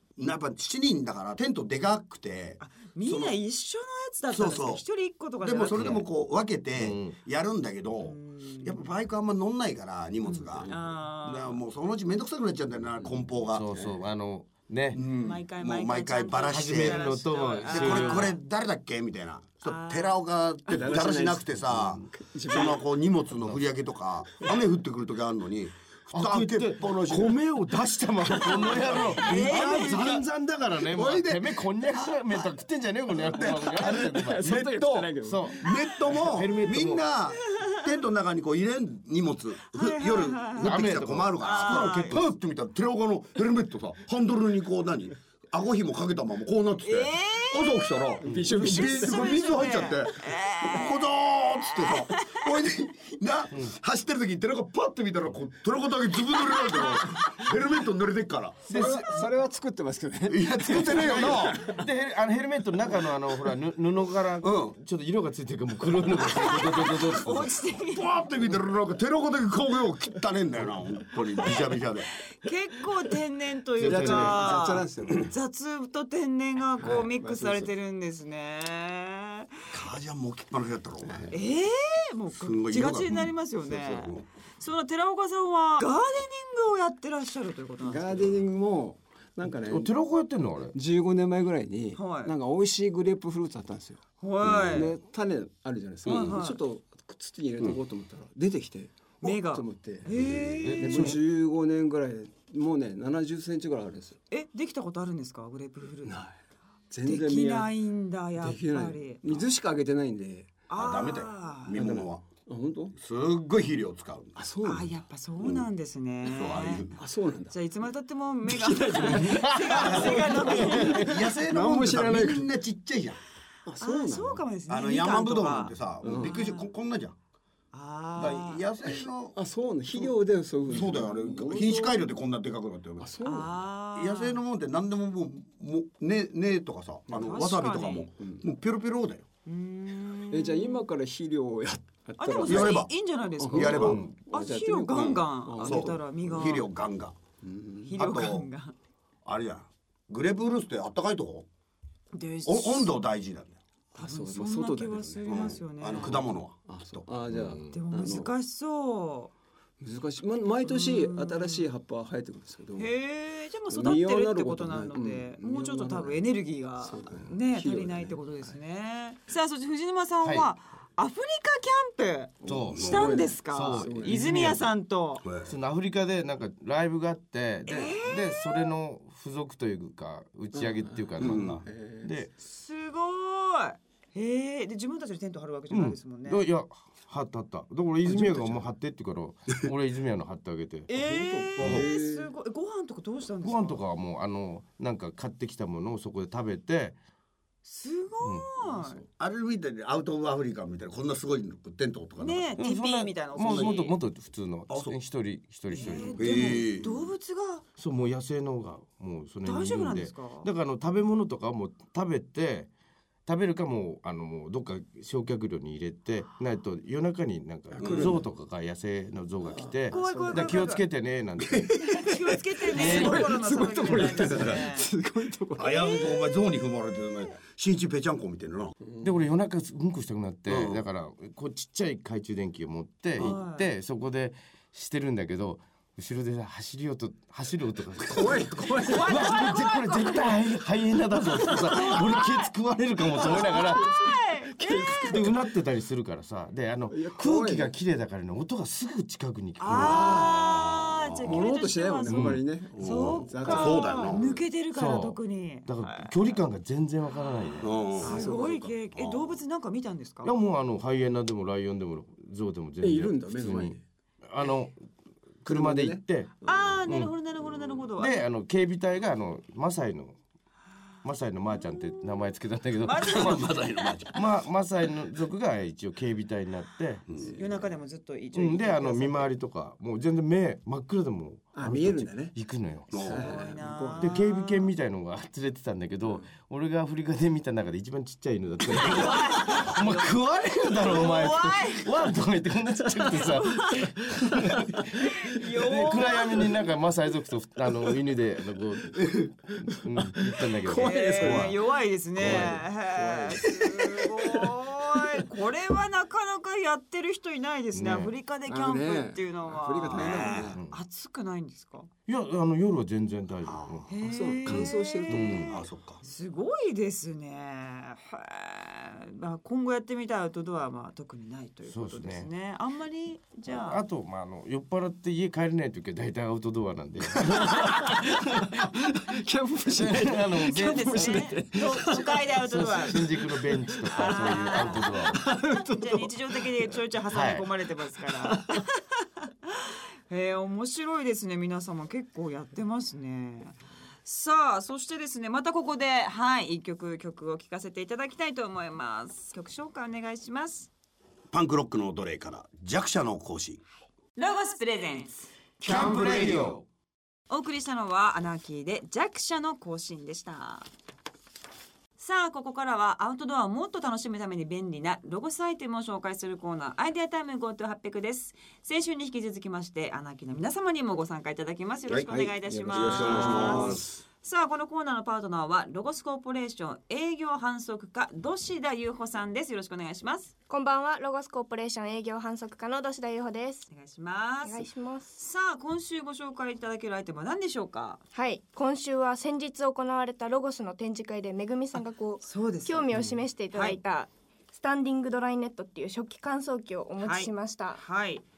やっぱ7人だからテントでかくてみんな一緒のやつだったんですそうかそう一人一個とかじでゃなもくてそれでもこう分けうんてやるんだけど、やっぱバイクあんま乗んないから荷物が、だあからもうそのうちめんどくさくなっちゃうんだよな梱包が。そうそうあのねー毎回もう毎ち回ゃんとバラし始てめるのとあでーこ終れ了これ誰だっけみたいなそうあー寺岡ってだらしなくてさ自そのこう荷物の振り上げとか雨降ってくる時あるのに蓋開けっぱなしで米を出したまま この野郎米残々だからねもおいうでてめえこんにゃく麺とか食ってんじゃねえこの野郎その時は着てないけどそうネット もヘルメットもみんなテントの中にこう入れん荷物ふ夜降ってきたら困るから袋をパッて見たら寺岡のヘルメットさハンドルにこう何顎ひもかけたままこうなってて、朝起きたらびしょびしょび水入っちゃって「ここだ!」っつってさおいでな走ってる時に寺子パッと見たらこう寺子だけずぶ濡れなんだよ ヘルメット濡れてっからそれはそれは作ってますけど ねいや作ってねえよ なでヘルあのヘルメットの中のあのほらぬ布からちょっと色がついてるからもう黒いのがドドドドドって落ちてパーって見たらなんか寺子だけ顔がよう汚ねえんだよな本当にびしゃびしゃで結構天然という雑かな雑なんですよ雑と天然がこはういミックスされてるんですね。革ジャンもうきっぱなしだったろお前えー、もうすごガいチ色ガがチになりますよねそうそう。その寺岡さんはガーデニングをやってらっしゃるということなんですガーデニングもなんかねお寺子やってんのあれ15年前ぐらいに、はいなんか美味しいグレープフルーツあったんですよ、か。はい。で種あるじゃないですか、はいはいちょっと土に入れとこうと思ったら出てきて、おっ芽がと思ってえー、でもう15年ぐらいもうね70センチぐらいあるんですよえ、できたことあるんですか、グレープフルーツ。全で然き見なやいんだ、やっできなぱいり。水しかあげてないんであーダメだよ見物はあ本当すっごい肥料使うあそうなんあ、だやっぱそうなんですね。そうああいうあそうなんだじゃあいつまでたっても目が背が 背が伸びない。野生のもんっ何もてさ知らないからみんなちっちゃいじゃんあそうなあ、んだそうかもですね。あのみかと山ぶかどうなんてさ、うんびっくりしてここんなじゃんだかあーら野生のあそうなんだ肥料でそういうふにそうだよあれ品種改良でこんなでかくなってるあそうなんだあー野生のものって何でももうもうねねとかさあ確かのにわさびとかもうんもうピロピロだようーんえじゃあ今から肥料をややったあらでもそやれれいばいいいんじゃないですかやればうんあじゃあ肥料ガンガンうんああげそたら実がう肥料ガンガンうん肥料ガンガンあれじゃんグレープフルーツってあったかいとこですお温度大事なんだよ多分そうそんな外気だはねするますよねあの果物はあきっそうとあじゃあ、うんでも難しそ難しい、ま、毎年新しい葉っぱは生えてくるんですけどうへえじゃあもう育ってるってことなのでうんもうちょっと多分エネルギーがそうだねね足肥料だねりないってことですねさあそして藤沼さんははアフリカキャンプそうしたんですかそう泉谷さんとこれそのアフリカでなんかライブがあってで,、でそれの付属というか打ち上げっていうか、んなんか、えですごいへえで自分たちでテント張るわけじゃないですもんね、うんいや貼った貼っただから泉谷がもう貼ってって言う から俺泉谷の貼ってあげてえ本ー、当すごいご飯とかどうしたんですかご飯とかはもうあのなんか買ってきたものをそこで食べてすごい、あれみたいにアウト・オブ・アフリカンみたいなこんなすごいのテントとかなかったねえ、ティピーみたいなおもう掃除もっともっと普通のあそう一人一人一え人、ーへでえも動物がそうもう野生の方がもうその大丈夫なんですかかだからあの食べ物とかはもう食べて食べるかもうあのもうどっか焼却炉に入れてないと夜中になんか象とかが野生の象が来て怖い怖い怖い怖いだから気をつけてねなんて気をつけてね心の騒ぎじゃ ないですごいところ行ってたからすごいとこ危うくお前象に踏まれてるね新地ぺちゃんこみたいななで俺夜中うんこしたくなって、うんだからこうちっちゃい懐中電気を持って行って、そこでしてるんだけど後ろで走り音走る音 が怖い怖 いうわこれ絶対ハイエナだぞとかさ俺ケツ食われるかもと思いなが らでうなってたりするからさであのいや怖い空気が綺麗だからね音がすぐ近くに聞こあーじゃあ物音しないもんねあんまねりねそう雑かそうだよな抜けてるからそう特にえるだから距離感が全然わからないねんすごい経験え動物なんか見たんですかいやもうあのハイエナでもライオンでもゾウでも全然えいるんだ普通目の前にあの車で行ってああなるほどなるほどなるほどであの警備隊があのマサイのマサイのまーちゃんって名前つけたんだけどマサイまだいるまだいるまあ、マサイの族が一応警備隊になって、夜中でもずっと一う応ん、であの見回りとかもう全然目真っ暗でもあ見えるんだね行くのよ。もうすごいなで警備犬みたいのが連れてたんだけど、俺がアフリカで見た中で一番ちっちゃい犬だったんだけどお前食われるだろお前」って「わ」とか言ってこんなちっちゃくてさよで暗闇になんかマサイ族とあの犬であのこう、うん、行ったんだけど怖いですえー弱いですね。へーすごい。これはなかなかやってる人いないですね。ねアフリカでキャンプっていうのアフリカ大変だは。もんね暑くないんですか。いやあの夜は全然大丈夫。へーそう乾燥してると思うあそっかすごいですね。へーまあ今後やってみたいアウトドアはまあ特にないということそうでですすね。あんまりじゃああと、まあ、あの酔っ払って家帰れない時は大体アウトドアなんでキャンプも しないあのそうで全部すね。都都会でアウトドア。新宿のベンチとかそういうアウトドアじゃあ日常的にちょいちょい挟み込まれてますから。えー面白いですね皆様結構やってますね。さあそしてですねまたここではい一曲曲を聴かせていただきたいと思います。曲紹介お願いします。パンクロックの奴隷から弱者の行使ロゴスプレゼンスキャンプレイディオお送りしたのはアナーキーで弱者の更新でしたさあここからはアウトドアをもっと楽しむために便利なロゴスアイテムを紹介するコーナーアイデアタイム GoTo800 です先週に引き続きましてアナーキーの皆様にもご参加いただきますよろしくお願いいたします、はいよろしくお願いしますさあこのコーナーのパートナーはロゴスコーポレーション営業販促課土師田優穂さんですよろしくお願いしますこんばんはロゴスコーポレーション営業販促課の土田優穂ですお願いしまお願いすしますさあ今週ご紹介いただけるアイテムは何でしょうかはい今週は先日行われたロゴスの展示会でめぐみさんがこうそうで興味を示していただいたスタンディングドライネットっていう食器乾燥機をお持ちしました、はい。